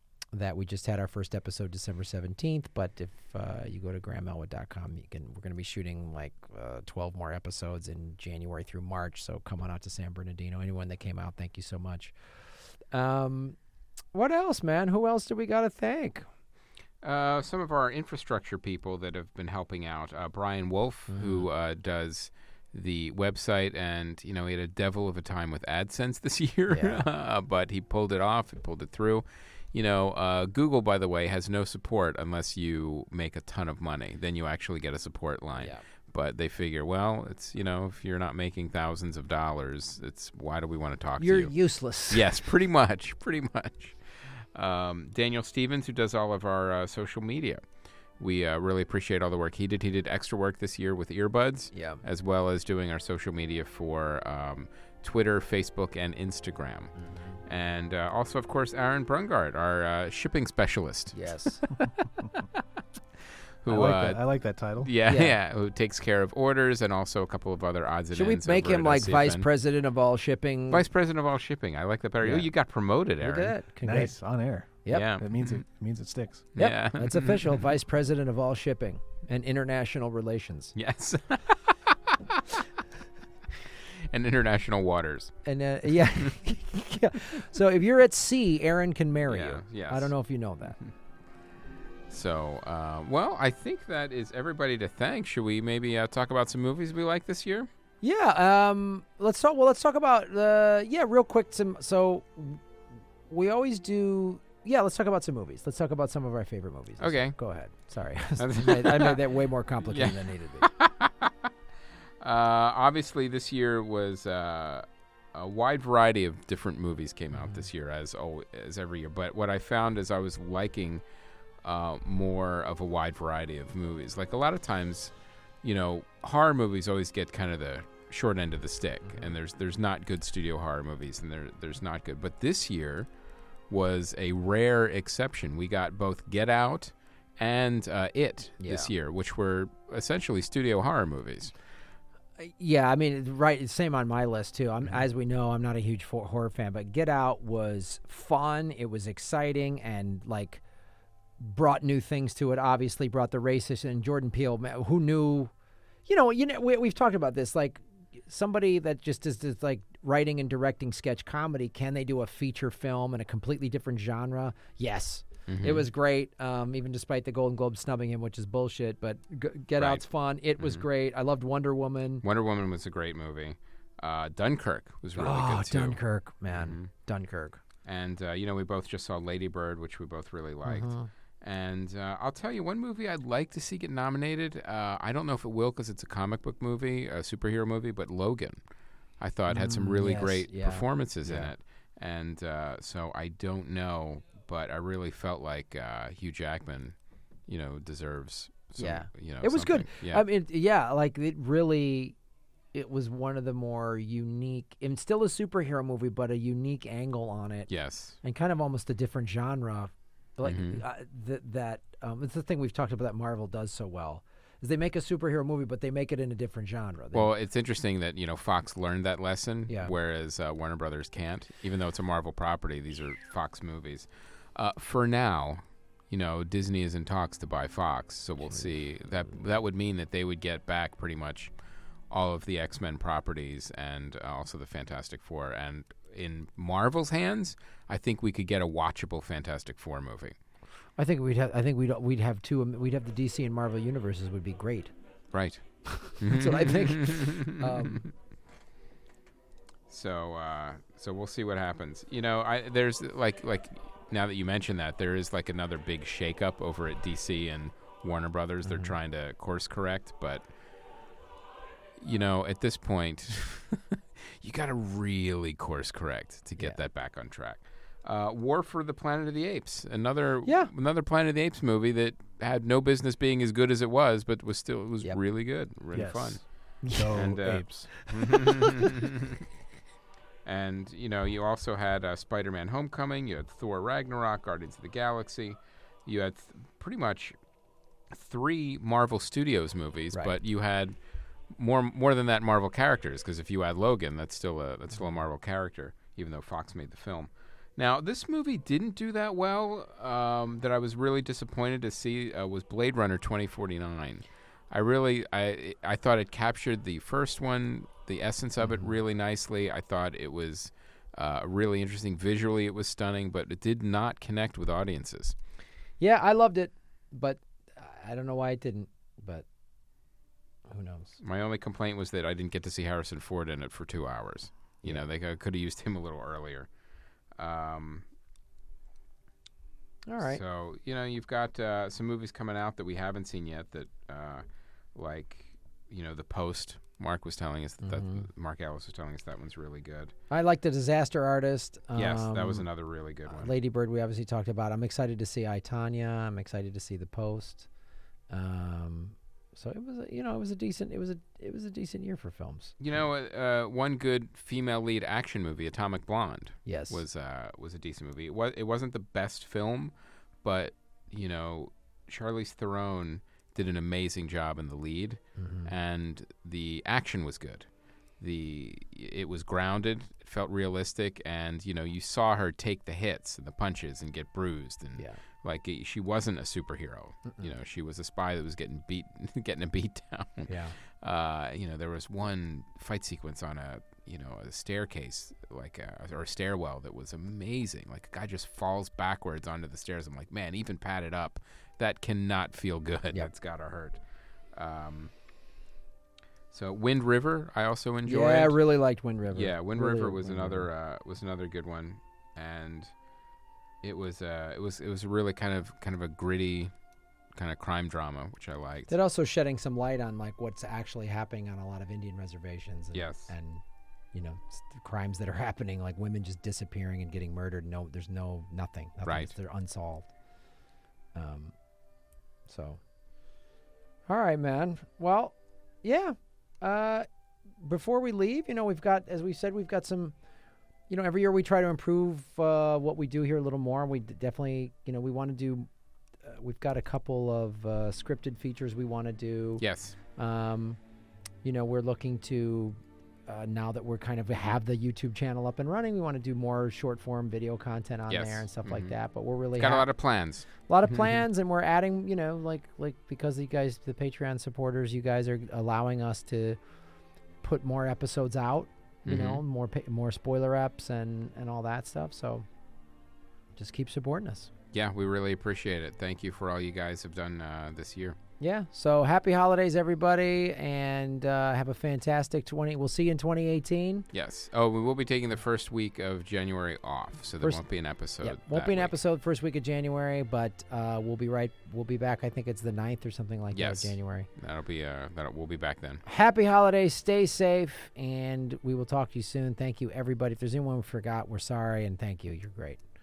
that we just had our first episode December 17th. But if uh, you go to grahamelwood.com, you can we're going to be shooting like uh, 12 more episodes in January through March. So come on out to San Bernardino. Anyone that came out, thank you so much. Um, what else, man? Who else do we got to thank? Uh, some of our infrastructure people that have been helping out. Uh, Brian Wolf, who Mm-hmm. uh, does the website, and you know he had a devil of a time with AdSense this year, uh, but he pulled it off. He pulled it through. You know, uh, Google, by the way, has no support unless you make a ton of money. Then you actually get a support line. Yeah. But they figure, well, it's you know, if you're not making thousands of dollars, it's why do we want to talk You're to you? useless. yes, pretty much, pretty much. Um, Daniel Stevens, who does all of our uh, social media, we uh, really appreciate all the work he did. He did extra work this year with earbuds, Yeah. as well as doing our social media for um, Twitter, Facebook, and Instagram. And uh, also, of course, Aaron Brungard, our uh, shipping specialist, Yes. who I like, uh, that. I like that title. yeah, Yeah. yeah, who takes care of orders and also a couple of other odds and Should we ends make over him at like vice SCFN. president of all shipping? vice president of all shipping? I like that better. Yeah. Oh, you got promoted, Look Aaron. at that. Congrats. Nice on air. Yep. Yeah. That means it, Mm-hmm. it means it sticks. Yep. Yeah. That's official. Vice president of all shipping and international relations. Yes. and international waters. And uh, yeah. yeah. So if you're at sea, Aaron can marry Yeah, you. yes. I don't know if you know that. So, uh, well, I think that is everybody to thank. Should we maybe uh, talk about some movies we like this year? Yeah. Um. Let's talk. Well, let's talk about uh, yeah, real quick. Some. So we always do. Yeah. Let's talk about some movies. Let's talk about some of our favorite movies. Let's- Okay. Go ahead. Sorry, I, made, I made that way more complicated than it needed to be. Uh, obviously, this year was uh, a wide variety of different movies came out this year, as al- as every year. But what I found is I was liking uh, more of a wide variety of movies. Like a lot of times, you know, horror movies always get kind of the short end of the stick, and there's there's not good studio horror movies, and there there's not good. But this year was a rare exception. We got both Get Out and uh, It this Yeah. year, which were essentially studio horror movies. Uh, yeah, I mean, right. it's Same on my list too. I'm, as we know, I'm not a huge for- horror fan, but Get Out was fun. It was exciting and like brought new things to it. Obviously, brought the racist and Jordan Peele. man, Who knew? You know, you know, we, we've talked about this. Like somebody that just is, is like writing and directing sketch comedy. Can they do a feature film in a completely different genre? Yes. It was great, um, even despite the Golden Globe snubbing him, which is bullshit. But G- Get Right. Out's fun. It was great. I loved Wonder Woman. Wonder Woman was a great movie. Uh, Dunkirk was really oh, good too. Mm-hmm. Dunkirk, man, Dunkirk. And uh, you know, we both just saw Lady Bird, which we both really liked. Uh-huh. And uh, I'll tell you one movie I'd like to see get nominated. Uh, I don't know if it will because it's a comic book movie, a superhero movie, but Logan, I thought had some really Mm, yes, great yeah, performances in it. And uh, so I don't know, but I really felt like uh, Hugh Jackman, you know, deserves. Some, Yeah. you know, it was something. good. Yeah, I mean, yeah, like it really, it was one of the more unique and still a superhero movie, but a unique angle on it, yes, and kind of almost a different genre. Like Mm-hmm. uh, th- that, um, it's the thing we've talked about that Marvel does so well is they make a superhero movie, but they make it in a different genre. They- Well, it's interesting that you know Fox learned that lesson, Yeah. whereas uh, Warner Brothers can't. Even though it's a Marvel property, these are Fox movies. Uh, for now, you know Disney is in talks to buy Fox, so we'll see. That that would mean that they would get back pretty much all of the X Men properties and uh, also the Fantastic Four. And in Marvel's hands, I think we could get a watchable Fantastic Four movie. I think we'd have, I think we'd we'd have two, um, we'd have the DC and Marvel universes would be great. Right. That's what I think. um, So uh, so we'll see what happens. You know, I there's like like now that you mention that there is like another big shakeup over at DC and Warner Brothers. Mm-hmm. They're trying to course correct, but you know, at this point, you got to really course correct to get Yeah. that back on track. Uh, War for the Planet of the Apes, another Yeah. another Planet of the Apes movie that had no business being as good as it was, but was still it was Yep. really good, really fun. Go And, uh, apes. And you know, you also had uh, Spider-Man: Homecoming. You had Thor: Ragnarok, Guardians of the Galaxy. You had th- pretty much three Marvel Studios movies, Right. but you had more more than that Marvel characters. Because if you add Logan, that's still a that's still a Marvel character, even though Fox made the film. Now, this movie didn't do that well. Um, that I was really disappointed to see uh, was Blade Runner 2049. I really I I thought it captured the first one, the essence of it really nicely. I thought it was uh, really interesting visually. It was stunning, but it did not connect with audiences. Yeah, I loved it, but I don't know why it didn't. But who knows? My only complaint was that I didn't get to see Harrison Ford in it for two hours. You know, they could have used him a little earlier. Um, All right. So you know you've got uh, some movies coming out that we haven't seen yet. That uh, like you know the post. Mark was telling us that, Mm-hmm. that Mark Ellis was telling us that one's really good. I like the Disaster Artist. yes, that was um, another really good one. Lady Bird. We obviously talked about. I'm excited to see I Tanya. I'm excited to see The Post. Um, so it was, a, you know, it was a decent, it was a, it was a decent year for films. You know, uh, uh, one good female lead action movie, Atomic Blonde, Yes. was uh, was a decent movie. It was it wasn't the best film, but you know, Charlize Theron did an amazing job in the lead, Mm-hmm. and the action was good. The it was grounded, it felt realistic, and you know, you saw her take the hits and the punches and get bruised, and Yeah. Mm. like it, she wasn't a superhero. You know, she was a spy that was getting beat, getting a beat down Yeah. uh, you know, there was one fight sequence on a you know a staircase like a, or a stairwell that was amazing. Like a guy just falls backwards onto the stairs. I'm like, man, even padded up, that cannot feel good. That's gotta hurt. Um, so Wind River, I also enjoyed. Yeah. I really liked Wind River. Yeah, Wind Really River liked was Wind another uh, was another good one, and it was uh, it was it was really kind of kind of a gritty kind of crime drama, which I liked. That also shedding some light on like what's actually happening on a lot of Indian reservations. And, Yes. And you know s- the crimes that are happening, like women just disappearing and getting murdered. No, there's no nothing. nothing Right. it's- They're unsolved. Um. So. All right, man. Well, yeah. Uh, before we leave, you know, we've got, as we said, we've got some. You know, every year we try to improve uh, what we do here a little more. We d- definitely, you know, we want to do. Uh, we've got a couple of uh, scripted features we want to do. Yes. Um, you know, we're looking to uh, now that we're kind of have the YouTube channel up and running, we want to do more short form video content on Yes. there and stuff like Mhm. that. But we're really Got a hap- lot of plans. a lot of Mhm. plans and we're adding you know like like because you guys the patreon supporters you guys are allowing us to put more episodes out you Mhm. know more pa- more spoiler apps and and all that stuff so just keep supporting us Yeah, we really appreciate it. Thank you for all you guys have done uh, this year. yeah so happy holidays everybody and uh, have a fantastic 20 we'll see you in 2018 Yes. Oh, we will be taking the first week of January off, so there will First- won't be an episode. yeah, won't that be an week. episode first week of January, but uh, we'll be right. We'll be back. I think it's the 9th or something like Yes. that. Of January. That'll be uh, that we'll be back then. happy holidays stay safe and we will talk to you soon thank you everybody if there's anyone we forgot we're sorry and thank you you're great